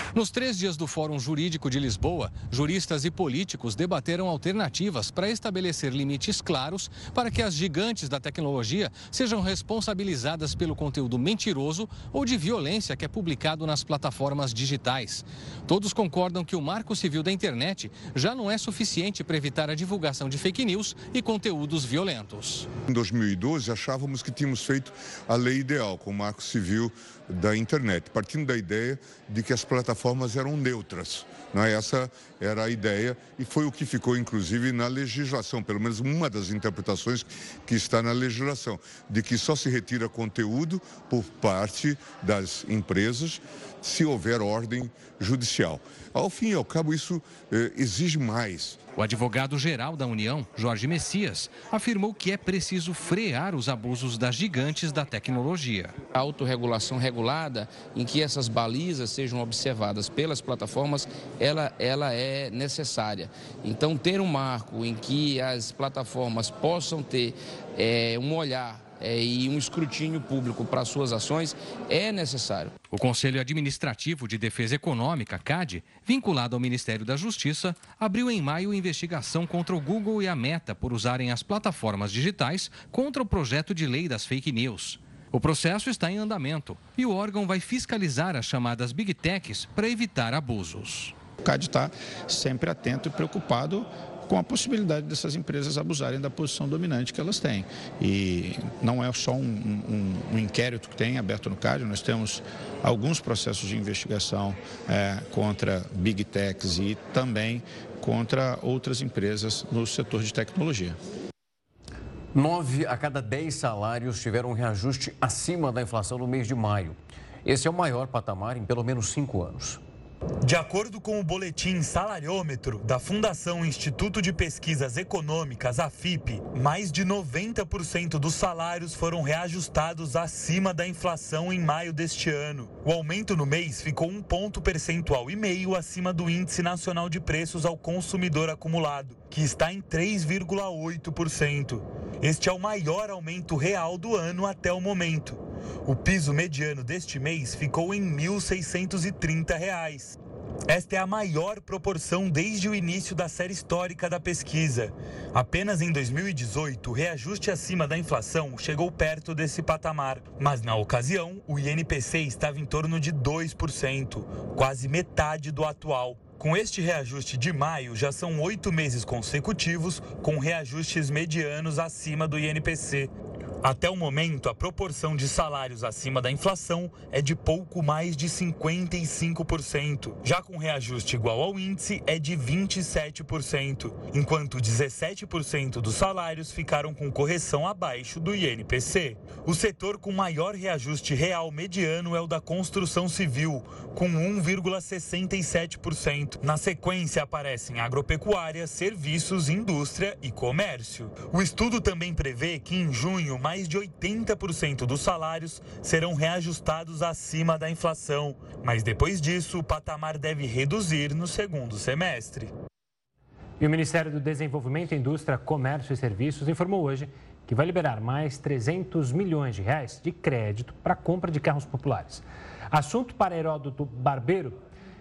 Nos três dias do Fórum Jurídico de Lisboa, juristas e políticos debateram alternativas para estabelecer limites claros para que as gigantes da tecnologia sejam responsabilizadas pelo conteúdo mentiroso ou de violência que é publicado nas plataformas digitais. Todos concordam que o Marco Civil da Internet já não é suficiente para evitar a divulgação de fake news e conteúdos violentos. Em 2012, achávamos que tínhamos feito a lei ideal com o marco civil da internet, partindo da ideia de que as plataformas eram neutras. É? Essa era a ideia e foi o que ficou, inclusive, na legislação, pelo menos uma das interpretações que está na legislação, de que só se retira conteúdo por parte das empresas se houver ordem judicial. Ao fim e ao cabo, isso eh, exige mais. O advogado-geral da União, Jorge Messias, afirmou que é preciso frear os abusos das gigantes da tecnologia. A autorregulação regulada, em que essas balizas sejam observadas pelas plataformas, ela, ela é necessária. Então, ter um marco em que as plataformas possam ter é, um olhar é, e um escrutínio público para suas ações é necessário. O Conselho Administrativo de Defesa Econômica, CAD, vinculado ao Ministério da Justiça, abriu em maio investigação contra o Google e a Meta por usarem as plataformas digitais contra o projeto de lei das fake news. O processo está em andamento e o órgão vai fiscalizar as chamadas Big Techs para evitar abusos. O CAD está sempre atento e preocupado com a possibilidade dessas empresas abusarem da posição dominante que elas têm. E não é só um, um, um inquérito que tem aberto no CAD, nós temos alguns processos de investigação é, contra Big Techs e também contra outras empresas no setor de tecnologia. Nove a cada dez salários tiveram um reajuste acima da inflação no mês de maio. Esse é o maior patamar em pelo menos cinco anos. De acordo com o boletim salariômetro da Fundação Instituto de Pesquisas Econômicas, a FIP, mais de 90% dos salários foram reajustados acima da inflação em maio deste ano. O aumento no mês ficou um ponto percentual e meio acima do Índice Nacional de Preços ao Consumidor Acumulado, que está em 3,8%. Este é o maior aumento real do ano até o momento. O piso mediano deste mês ficou em R$ 1.630. Esta é a maior proporção desde o início da série histórica da pesquisa. Apenas em 2018, o reajuste acima da inflação chegou perto desse patamar. Mas na ocasião, o INPC estava em torno de 2%, quase metade do atual. Com este reajuste de maio, já são oito meses consecutivos com reajustes medianos acima do INPC. Até o momento, a proporção de salários acima da inflação é de pouco mais de 55%. Já com reajuste igual ao índice, é de 27%, enquanto 17% dos salários ficaram com correção abaixo do INPC. O setor com maior reajuste real mediano é o da construção civil, com 1,67%. Na sequência aparecem agropecuária, serviços, indústria e comércio. O estudo também prevê que em junho mais de 80% dos salários serão reajustados acima da inflação, mas depois disso o patamar deve reduzir no segundo semestre. E o Ministério do Desenvolvimento, Indústria, Comércio e Serviços informou hoje que vai liberar mais 300 milhões de reais de crédito para compra de carros populares. Assunto para Heródoto Barbeiro.